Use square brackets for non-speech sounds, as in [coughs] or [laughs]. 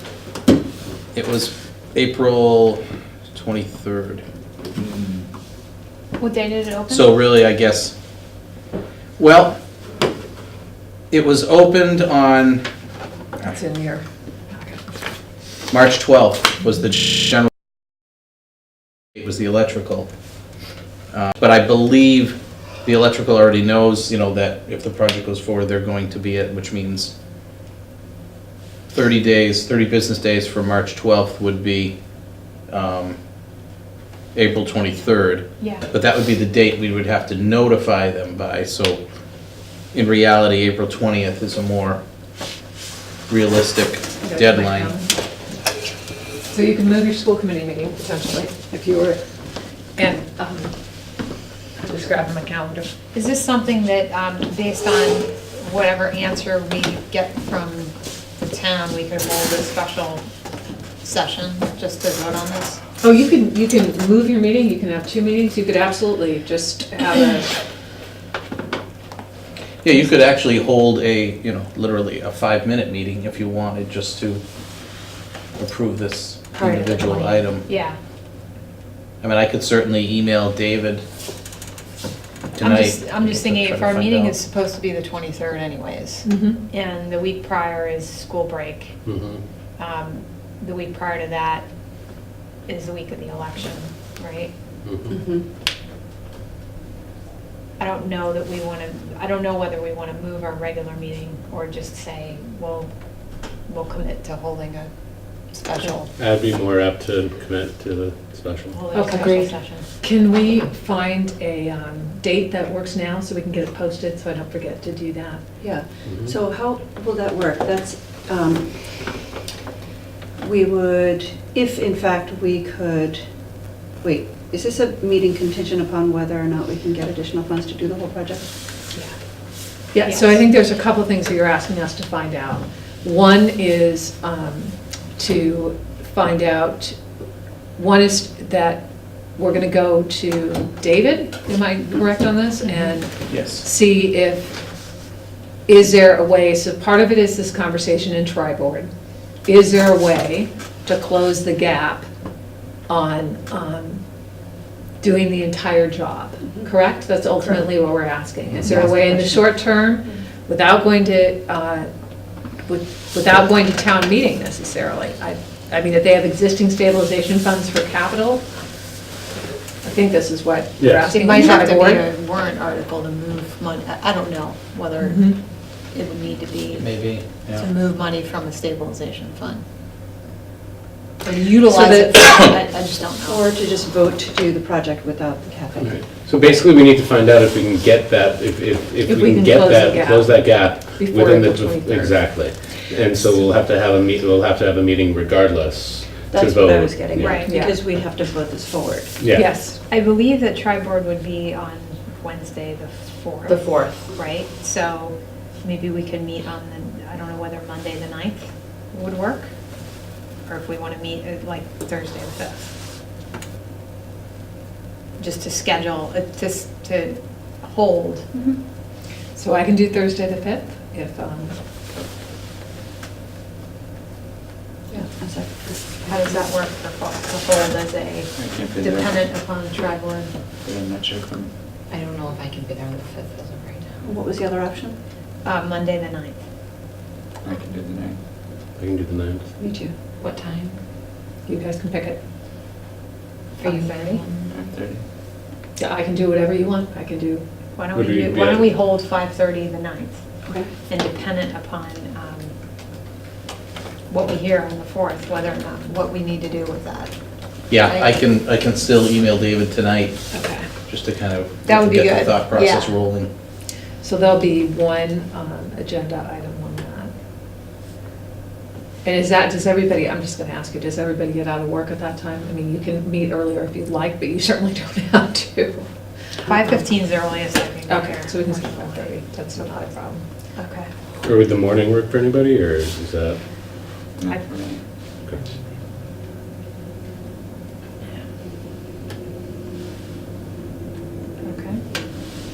it was April 23rd. What day did it open? So really, I guess, well, it was opened on It's in your, March 12th was the general, it was the electrical. Uh, But I believe the electrical already knows, you know, that if the project goes forward, they're going to be it, which means 30 days, 30 business days for March 12th would be um, April 23rd. Yeah. But that would be the date we would have to notify them by, so in reality, April 20th is a more realistic you got it in my deadline. calendar. So you can move your school committee meeting potentially, if you were, and, um, just grabbing my calendar. Is this something that, um, based on whatever answer we get from the town, we could hold a special session just to vote on this? Oh, you can, you can move your meeting, you can have two meetings, you could absolutely just [clears throat] have a, Yeah, you could actually hold a, you know, literally a five-minute meeting if you wanted, just to approve this Prior to the individual 20th. item. Yeah. I mean, I could certainly email David I'm tonight. just, I'm just and thinking try if to our find meeting out. is supposed to be the 23rd anyways, Mm-hmm. Mhm. and the week prior is school break, Mm-hmm. um, the week prior to that is the week of the election, right? I don't know that we want to, I don't know whether we want to move our regular meeting or just say, well, we'll commit to holding a special, I'd be more apt to commit to the special. holding a Okay. special Agreed. session. can we find a, um, date that works now so we can get it posted, so I don't forget to do that? Yeah, so how will that work? That's, um, we would, if in fact we could, wait, is this a meeting contingent upon whether or not we can get additional funds to do the whole project? Yeah, so I Yes. think there's a couple of things that you're asking us to find out. One is um, to find out, one is that we're going to go to David, am I correct on this? And Yes. see if, is there a way, so part of it is this conversation in tri-board. Is there a way to close the gap on um, doing the entire job? Mm-hmm. Correct? That's ultimately what we're asking. Is there a way in the short term, without going to, uh, with- without going to town meeting necessarily? I, I mean, if they have existing stabilization funds for capital, I think this is what we're Yes. asking. It might the have to be tri-board. a warrant article to move money, I I don't know whether Mhm. it would need to be Maybe, to yeah. move money from the stabilization fund. Or utilize that- it, [coughs] I I just don't Or know. to just vote to do the project without the cafe? So basically, we need to find out if we can get that, if, if, if we can get close the that, gap. close that gap. Before within the April 23rd. Exactly. And so we'll have to have a meet, we'll have to have a meeting regardless to vote. That's what I was getting Yeah. Right. at, because we have to vote this forward. Yeah. Yes, I believe that tri-board would be on Wednesday, the 4th. the 4th. right? So maybe we can meet on the, I don't know whether Monday, the 9th would work? Or if we want to meet uh, like Thursday, the 5th? Just to schedule, uh, to, s- to hold. So I can do Thursday the 5th if, um, Yeah. that's it. How does that work for, fo- to hold as a I can't figure out. dependent upon tribal? I'm not sure. from- I don't know if I can be there on the 5th as of right now. What was the other option? Uh, Monday, the 9th. I can do the name. I can do the ninth. Me too. What time? you guys can pick it. Are you Five, ready? one, Nine thirty. Yeah, I can do whatever you want. I can do, Why don't we Would we do, be why at- don't we hold 5:30 the 9th? Okay. and dependent upon um, what we hear on the 4th, whether or not, what we need to do with that. Yeah, I can, I can still email David tonight, okay. just to kind of That would be Get good, the thought process yeah. rolling. So there'll be one um, agenda item on that. And is that, does everybody, I'm just going to ask you, does everybody get out of work at that time? I mean, you can meet earlier if you'd like, but you [laughs] certainly don't have to. 5:15 is the earliest I can get Okay, here. so we can skip 5:30. That's not a problem. Okay. Or would the morning work for anybody, or is that? I- Not for me. okay. um,